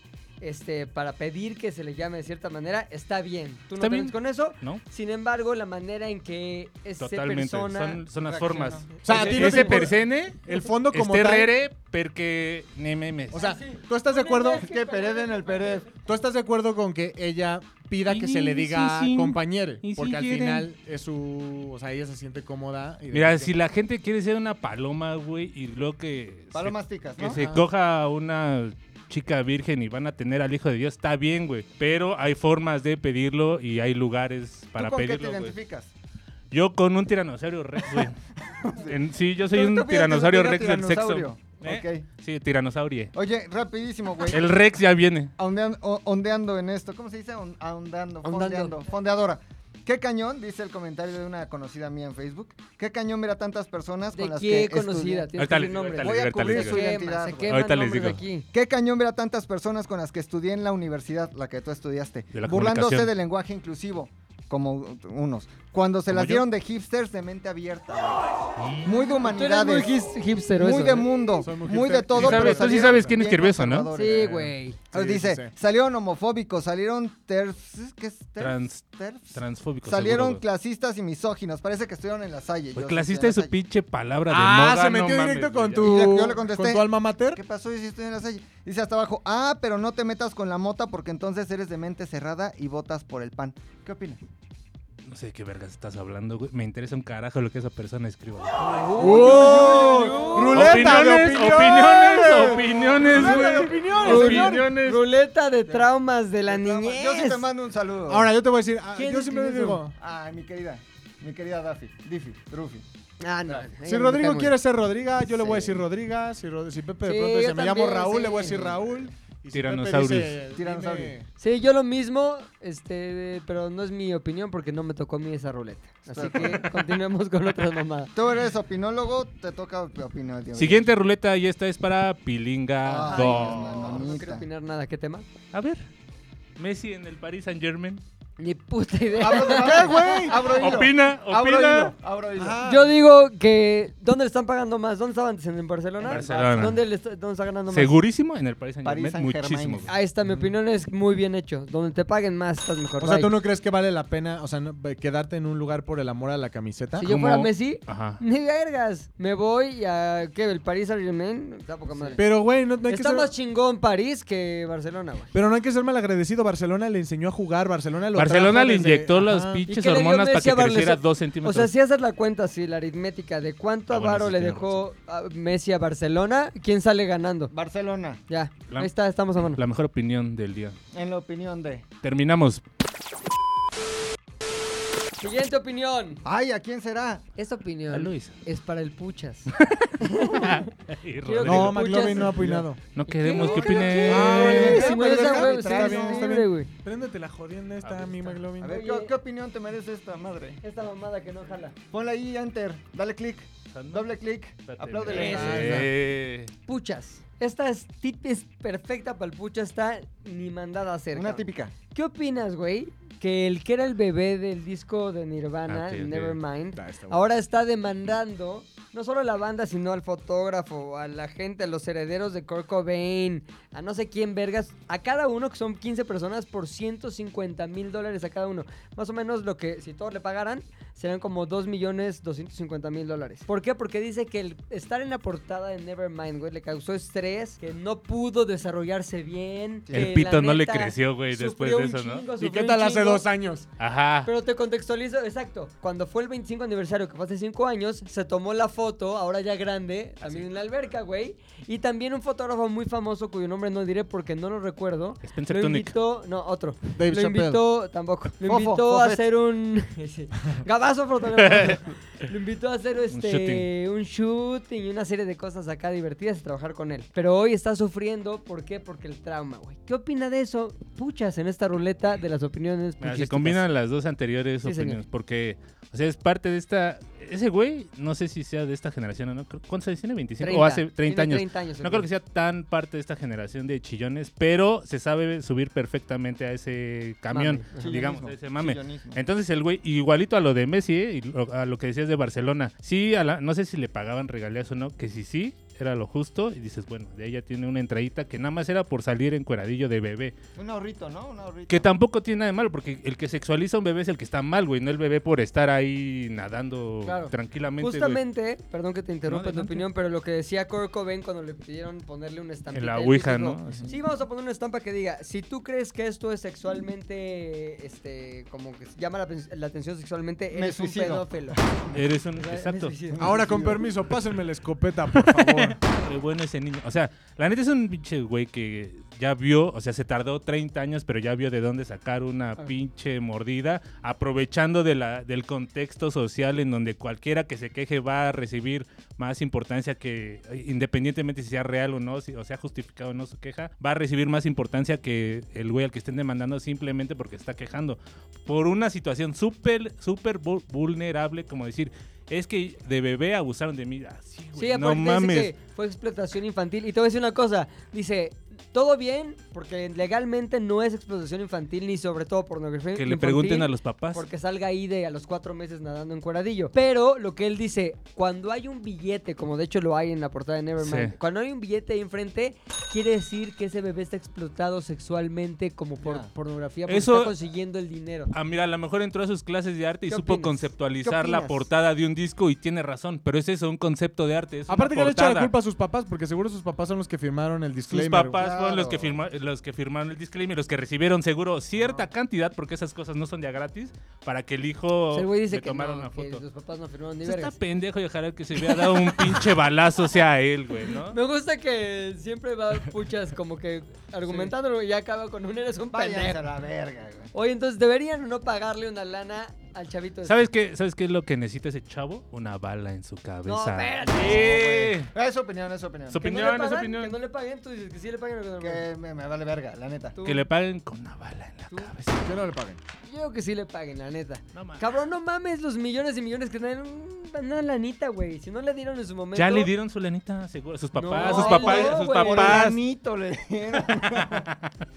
este, para pedir que se le llame de cierta manera está bien. Tú no Está te bien. metes con eso. ¿No? Sin embargo, la manera en que esa Totalmente, persona. son, son las reacciona. formas. O sea, a ti no te Ese importa- persene, El fondo como este tal- rere, porque ni memes. O sea, ¿tú estás de acuerdo? Es que Pérez en el Pérez. ¿Tú estás de acuerdo con que ella pida que Y se le sí, diga sí. compañero? Y sí Porque al quieren. final es su. O sea, ella se siente cómoda. y de Mira, repente- si la gente quiere ser una paloma, güey, y luego que, Palomas ticas, se, que ¿no? se coja a una chica virgen y van a tener al Hijo de Dios, está bien, güey. Pero hay formas de pedirlo y hay lugares para ¿Tú con qué te pedirlo, güey. identificas? Yo con un tiranosaurio rex, güey. En- sí, yo soy Tú- tú un piensas tiranosaurio que rex era del sexo. tiranosaurio. ¿Eh? Sí, tiranosaurio. Ok. Oye, rapidísimo, güey. El rex ya viene. Ondean- o- ondeando en esto. ¿Cómo se dice? On- ahondando, Ondando. fondeando, fondeadora. ¿Qué cañón? Dice el comentario de una conocida mía en Facebook. ¿Qué cañón ver a tantas personas ¿De con las qué que estudié? conocida? Tienes Ahorita que decir les digo, nombre. Voy ahorita a les digo, cubrir ahorita Se les su digo. quema, identidad, se güey. queman Ahorita les nombres digo. aquí. Qué cañón ver a tantas personas con las que estudié en la universidad, la que tú estudiaste, De la burlándose comunicación. del lenguaje inclusivo, como unos. Cuando se ¿Como las yo? dieron de hipsters de mente abierta. güey. Muy Tú de eres muy humanidades. hipster, hipster muy eso, de ¿eh? mundo, Soy muy muy hipster. de todo. Sí sabes- pero tú sí salieron sabes quién bien escribió eso, ¿no? conservadores. Sí, güey. Sí, sí, Ah, dice, sí. salieron homofóbicos, salieron terfs, ¿qué es terfs? Trans- Terfs. Transfóbico. salieron seguro, güey. clasistas y misóginos, parece que estuvieron en la salle. Güey, yo clasista es sí su estoy en pinche palabra de Ah, moda, se no metió mames, directo güey, con ya. tu. Y yo- yo le contesté. Con tu alma la salle. mater. ¿Qué pasó? Yo sí estoy en la salle. Dice hasta abajo, ah, pero no te metas con la mota porque entonces eres de mente cerrada y votas por el pan. ¿Qué opinas? No sé de qué vergas estás hablando, güey. Me interesa un carajo lo que esa persona escriba. ¡Ruleta de opiniones, opiniones, opiniones, güey. Opiniones. Ruleta de traumas de la niñez. Yo sí te mando un saludo. Ahora, yo te voy a decir. ah, ¿Quién Yo siempre escribió digo. Ay, mi querida, mi querida Daffy, Diffy, Druffy. Ah, no. Si ella me cae Rodrigo muy quiere ser Rodriga, yo le voy a Sí. decir Rodriga. Si, Rod- si Pepe de Sí, pronto dice, yo me llamo también, Raúl, sí. le voy a decir Raúl. Y si Tiranosaurus. Pepe dice, dime- Tiranosaurio. Sí, yo lo mismo, este, pero no es mi opinión porque no me tocó a mí esa ruleta. Así que continuemos con otras mamadas. Tú eres opinólogo, te toca opinar. Diego. Siguiente ruleta y esta es para Pilinga Ay, 2. No, no Mamita. quiero opinar nada, ¿qué tema? A ver. Messi en el Paris Saint Germain. Ni puta idea. Abro- ¿Qué, güey? Abro hilo. Opina, Abro opina. hilo. Abro hilo. Ah, Yo digo que ¿dónde le están pagando más? ¿Dónde estaba antes? ¿En Barcelona? En Barcelona. ¿Dónde, le está, dónde está ganando más? Segurísimo en el Paris Saint Paris Germain. Saint-Germain. Muchísimo. güey. Ahí está, mi opinión es muy bien hecho. Donde te paguen más, estás mejor. O sea, Bye. ¿tú no crees que vale la pena, o sea, no- quedarte en un lugar por el amor a la camiseta? Si yo ¿Cómo? fuera Messi, Ajá. ni vergas. Me voy a, ¿qué? ¿El París Saint Germain? Está poca madre. Pero, güey, no, no hay que Está ser... más chingón París que Barcelona, güey. Pero no hay que ser malagradecido. Barcelona le enseñó a jugar. Barcelona lo Barcelona trajo le desde- inyectó las Ajá. ¿Y pinches qué le dio hormonas para Messi que a Barles- creciera dos O centímetros. sea, si haces la cuenta así, la aritmética de cuánto Ah, bueno, avaro sí le tienes dejó a Messi a Barcelona, ¿quién sale ganando? Barcelona, Ya, La- ahí está, estamos a mano. La mejor opinión del día. en la opinión de. Terminamos. Siguiente opinión. Ay, ¿a quién será? Esta A opinión Luis. es para el Puchas. Ay, Quiero- Rodrigo. No, McLovin no ha opinado. No queremos que ¿Qué? ¿Qué? opine. Ah, bueno, Si ya, no pero es ya, a huevo, está sí, bien, sí, está sí, bien. güey. Préndete la jodienda esta, mi McLovin. A ver, Oye. ¿qué, qué opinión te merece esta madre? Esta mamada que no jala. Ponle ahí enter, dale clic, doble clic, apláudele. Ah, Eh, Puchas. Esta es, tip es perfecta para el Puchas, está ni mandada a hacer. Una cabrón. típica. ¿Qué opinas, güey? Que el que era el bebé del disco de Nirvana, Ah, ok, ok. Nevermind, Ah, está bueno. ahora está demandando no solo a la banda, sino al fotógrafo, a la gente, a los herederos de Kurt Cobain, a no sé quién vergas, a cada uno, que son 15 personas, por 150 mil dólares a cada uno. Más o menos lo que, si todos le pagaran, serían como 2 millones 250 mil dólares. ¿Por qué? Porque dice que el estar en la portada de Nevermind, güey, le causó estrés, que no pudo desarrollarse bien. El que la pito no le neta creció, güey, después sufrió de un eso, ¿no? chingo, ¿Y sufrió qué un tal hace chingo. dos años? Ajá. Pero te contextualizo, exacto. Cuando fue el 25 aniversario, que fue hace 5 años, se tomó la foto, ahora ya grande, también en la alberca, güey. Y también un fotógrafo muy famoso, cuyo nombre no diré porque no lo recuerdo. Spencer Lo Tunic. invitó, no, otro. Dave lo Chappelle. invitó, tampoco. Lo Fofo, invitó a Fofet. hacer un. sí. Gabazo fotógrafo. lo invitó a hacer este, un, shooting. y una serie de cosas acá divertidas y trabajar con él. Pero hoy está sufriendo, ¿por qué? Porque el trauma, güey. ¿Qué opina de eso? Puchas en esta ruleta de las opiniones. Mira, se puchísticas. combinan las dos anteriores Sí, señor. opiniones. Porque, o sea, es parte de esta. Ese güey, no sé si sea de esta generación o no. creo- ¿Cuántos años tiene? ¿25? 30. O hace Tiene 30 años. 30 años. No creo que sea tan parte de esta generación de chillones, pero se sabe subir perfectamente a ese camión, Mame, ajá. digamos, Chillonismo, a ese mame. chillonismo. Entonces el güey, igualito a lo de Messi, ¿eh? y lo- a lo que decías de Barcelona, sí, a la- no sé si le pagaban regalías o no, que si sí, era lo justo, y dices, bueno, de ella tiene una entradita que nada más era por salir en cueradillo de bebé, Un ahorrito, ¿no? Un ahorrito. que tampoco tiene nada de malo, porque el que sexualiza a un bebé es el que está mal, güey, no el bebé por estar ahí nadando Claro. tranquilamente. güey. Justamente, perdón que te interrumpa tu adelante. opinión, pero lo que decía Kurt Cobain cuando le pidieron ponerle una estampa. En la ouija, ¿no? Así. Sí, vamos a poner una estampa que diga, si tú crees que esto es sexualmente, este, como que llama la, aten- la atención sexualmente, Me eres un suicido. pedófilo. Eres un... O sea, Exacto. me suicido. Ahora, con permiso, pásenme la escopeta, por favor. Qué bueno ese niño. O sea, la neta es un pinche güey que ya vio, o sea, se tardó 30 años, pero ya vio de dónde sacar una Ah. pinche mordida, aprovechando de la, del contexto social en donde cualquiera que se queje va a recibir más importancia que, independientemente si sea real o no, si- o sea justificado o no su queja, va a recibir más importancia que el güey al que estén demandando simplemente porque está quejando. Por una situación súper, súper vu- vulnerable, como decir, es que de bebé abusaron de mí. Ah, sí, güey, Sí, no aparte mames. dice que fue explotación infantil. Y te voy a decir una cosa, dice, todo bien, porque legalmente no es explotación infantil ni sobre todo pornografía Que le pregunten Eh, infantil. a los papás. Porque salga ahí de a los cuatro meses nadando en cueradillo. Pero lo que él dice, cuando hay un billete, como de hecho lo hay en la portada de Nevermind, Sí. cuando hay un billete ahí enfrente, quiere decir que ese bebé está explotado sexualmente como por Ya. pornografía, porque Eso- está consiguiendo el dinero. Ah, mira, a lo mejor entró a sus clases de arte y ¿Qué supo opinas? conceptualizar ¿Qué la opinas? portada de un disco y tiene razón, pero es eso, un concepto de arte. es una Aparte que le echa la portada. culpa a sus papás, porque seguro sus papás son los que firmaron el Sus disclaimer. papás güey. fueron los que, Claro. firma- los que firmaron el disclaimer, los que recibieron seguro cierta cantidad, porque esas cosas no son ya gratis, para que el hijo O sea, el güey dice le que, tomara no, una que foto. sus papás no firmaron ni O sea, vergas. está pendejo y ojalá que se hubiera dado un pinche balazo sea él, güey, ¿no? Me gusta que siempre va puchas como que argumentándolo y ya acaba con un eres un Váyanse pendejo. a la verga, güey. Oye, entonces, ¿deberían o no pagarle una lana al chavito. este. ¿Sabes qué, ¿Sabes qué es lo que necesita ese chavo? Una bala en su cabeza. espérate. Sí. Es opinión, es opinión. Su Que no le opinión, es pagan, opinión. Que no le paguen, tú dices que sí le paguen. o que no le paguen. Que me, me vale verga, la neta. Tú. Que le paguen con una bala en la Tú. cabeza. Que no le paguen. Yo creo que sí le paguen, la neta. No mames. Cabrón, no mames los millones y millones que traen. mm, Una lanita, güey. Si no le dieron en su momento. Ya le dieron su lanita, seguro. Sus papás, No, sus papás, no, sus güey. Por papás. lanito le dieron.